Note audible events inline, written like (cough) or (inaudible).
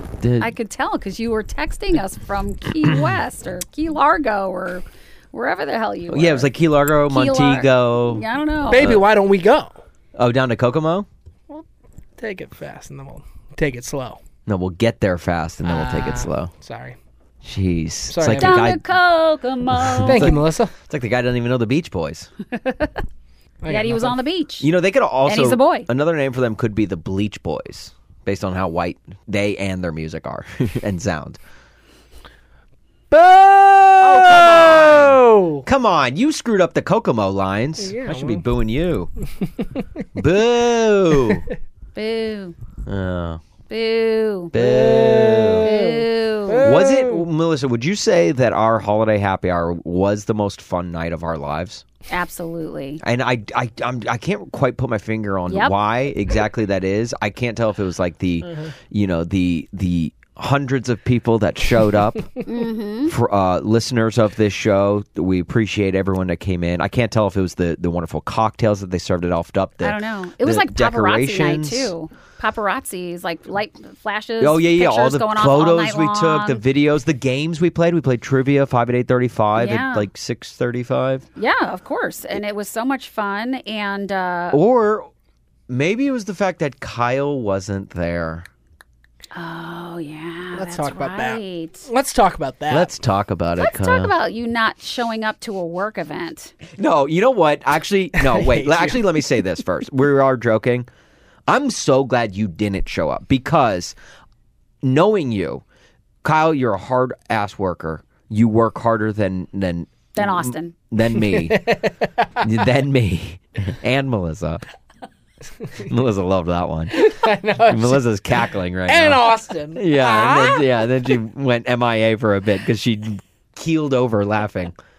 Did, I could tell because you were texting us from (clears throat) Key West or Key Largo or wherever the hell you were. yeah, it was like Key Largo, Key Lar- Montego. Yeah, I don't know. Baby, why don't we go? Oh, down to Kokomo? Take it fast and then we'll take it slow. No, we'll get there fast and then we'll take Ah, it slow. Sorry. Jeez. sorry, it's, like the Down guy, to (laughs) Kokomo. Thank you, Melissa. it's like the guy doesn't even know the Beach (laughs) Boys. I Yet got he was nothing. on the beach. You know, they could also. he's a boy. Another name for them could be the Bleach Boys, based on how white they and their music are (laughs) and sound. Boo! Oh, Come on, you screwed up the Kokomo lines. Yeah, I should be (laughs) booing you. Boo! Boo. Oh, Boo. boo. Boo. Was it Melissa? Would you say that our holiday happy hour was the most fun night of our lives? Absolutely. And I, I, I'm, I can't quite put my finger on Yep. Mm-hmm. why exactly that is. I can't tell if it was like the, you know, the the hundreds of people that (laughs) showed up Mm-hmm. for uh, listeners of this show. We appreciate everyone that came in. I can't tell if it was the the wonderful cocktails that they served it off up. The, I don't know. It was the like paparazzi night decorations. too. Paparazzi's like light flashes. Oh yeah, yeah! All pictures the going off all photos night we took, the long. videos, the games we played. We played trivia five at eight thirty-five Yeah. at like six thirty-five, yeah, of course, and it was so much fun. And uh, Oh. or maybe it was the fact that Kyle wasn't there. oh yeah, Let's that's talk about that. right. Let's talk about that. Let's talk about it, Uh, Let's Kyle. talk about you not showing up to a work event. no, you know what? Actually, (laughs) no. Wait. hate le- actually, let me say this first. We are joking. I'm so glad you didn't show up because knowing you, Kyle, you're a hard ass worker. You work harder than than Then Austin. (laughs) than me, than me, (laughs) and Melissa. Melissa loved that one. Melissa's cackling right and now. Austin. yeah, Ah! and then, yeah. and then she went MIA for a bit because she keeled over laughing.